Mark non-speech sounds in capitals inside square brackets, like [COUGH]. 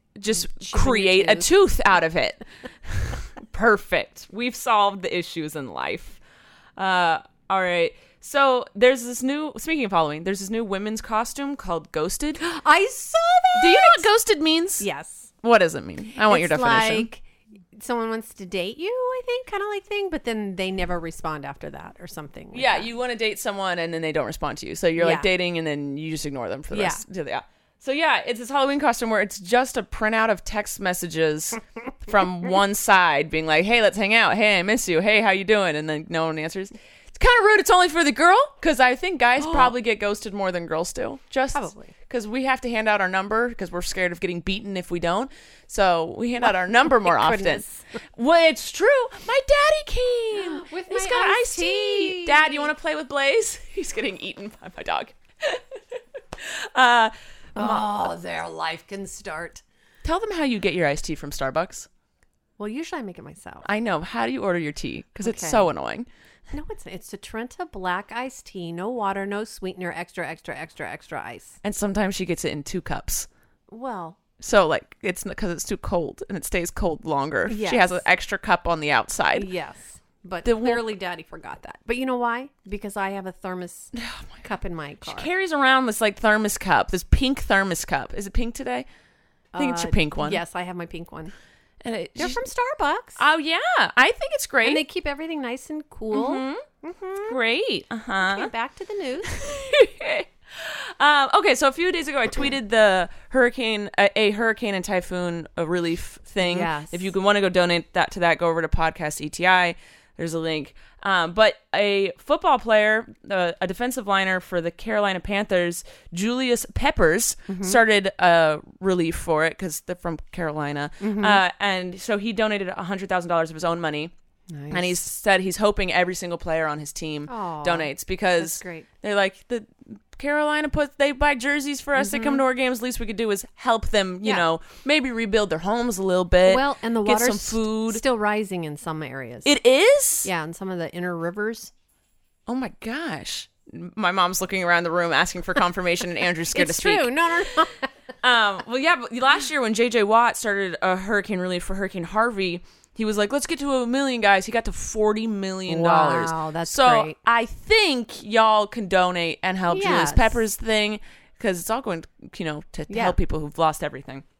Just Chipping your create a tooth out of it. [LAUGHS] Perfect. We've solved the issues in life. Uh, all right. So there's this new, speaking of Halloween, there's this new women's costume called Ghosted. [GASPS] Do I saw that. you know what Ghosted means? Yes. What does it mean? I want your It's definition. Like someone wants to date you, I think, kind of like thing, but then they never respond after that or something. like Yeah, that. you want to date someone and then they don't respond to you. So you're like Yeah. dating and then you just ignore them for the Yeah. rest. Yeah. So yeah, it's this Halloween costume where it's just a printout of text [LAUGHS] messages from one side being like, "Hey, let's hang out. Hey, I miss you. Hey, how you doing?" And then no one answers. It's kind of rude. It's only for the girl because I think [GASPS] guys probably get ghosted more than girls do. Just Probably. because we have to hand out our number because we're scared of getting beaten if we don't. So we hand out our [LAUGHS] number more often. goodness. Well, it's true. My daddy [GASPS] came With He's my got iced iced tea. tea. Dad, you want to play with Blaze? [LAUGHS] He's getting eaten by my dog. uh, Oh, their life can start. tell them how you get your iced tea from Starbucks. Well, usually I make it myself. I know. How do you order your tea? Because it's Okay. so annoying. No, it's it's a Trenta black iced tea, no water, no sweetener, extra, extra, extra, extra ice. And sometimes she gets it in two cups. Well, So like it's because it's too cold and it stays cold longer. She has Yes. an extra cup on the outside. yes, but The wo- clearly Daddy forgot that. But you know why? Because I have [SIGHS] a thermos Oh cup in my car. Carries around this like thermos cup, this pink thermos cup. Is it pink today? I think it's your Uh, pink one. Yes, I have my pink one. And it, They're she- from Starbucks, oh yeah, I think it's great. and they keep everything nice and cool. Mm-hmm. great. Uh huh. Okay, back to the news. Um, okay, so a few days ago, I tweeted the hurricane, a, a hurricane and typhoon uh, relief thing. Yes. If you want to go donate that to that, go over to podcast ETI. There's a link. Um, but a football player, uh, a defensive liner for the Carolina Panthers, Julius Peppers, Mm-hmm. started uh, relief for it because they're from Carolina, Mm-hmm. uh, and so he donated hundred thousand dollars of his own money. And he said he's hoping every single player on his team Aw, donates because that's great. they're like the Carolina puts they buy jerseys for us. They come to our games. Least we could do is help them. You Mm-hmm. Yeah. know, maybe rebuild their homes a little bit. well, and [LAUGHS] the get water's some food. still rising in some areas. it is. yeah, in some of the inner rivers. Oh my gosh. My mom's looking around the room asking for confirmation, and Andrew's scared It's to speak. true. No, no, no. Um, well, yeah, but last year when JJ Watt started a hurricane relief for Hurricane Harvey, he was like, let's get to a million guys. He got to $40 million. Wow, that's so great. I think y'all can donate and help Julius Yes. Peppers thing because it's all going, you know, to Yeah. help people who've lost everything.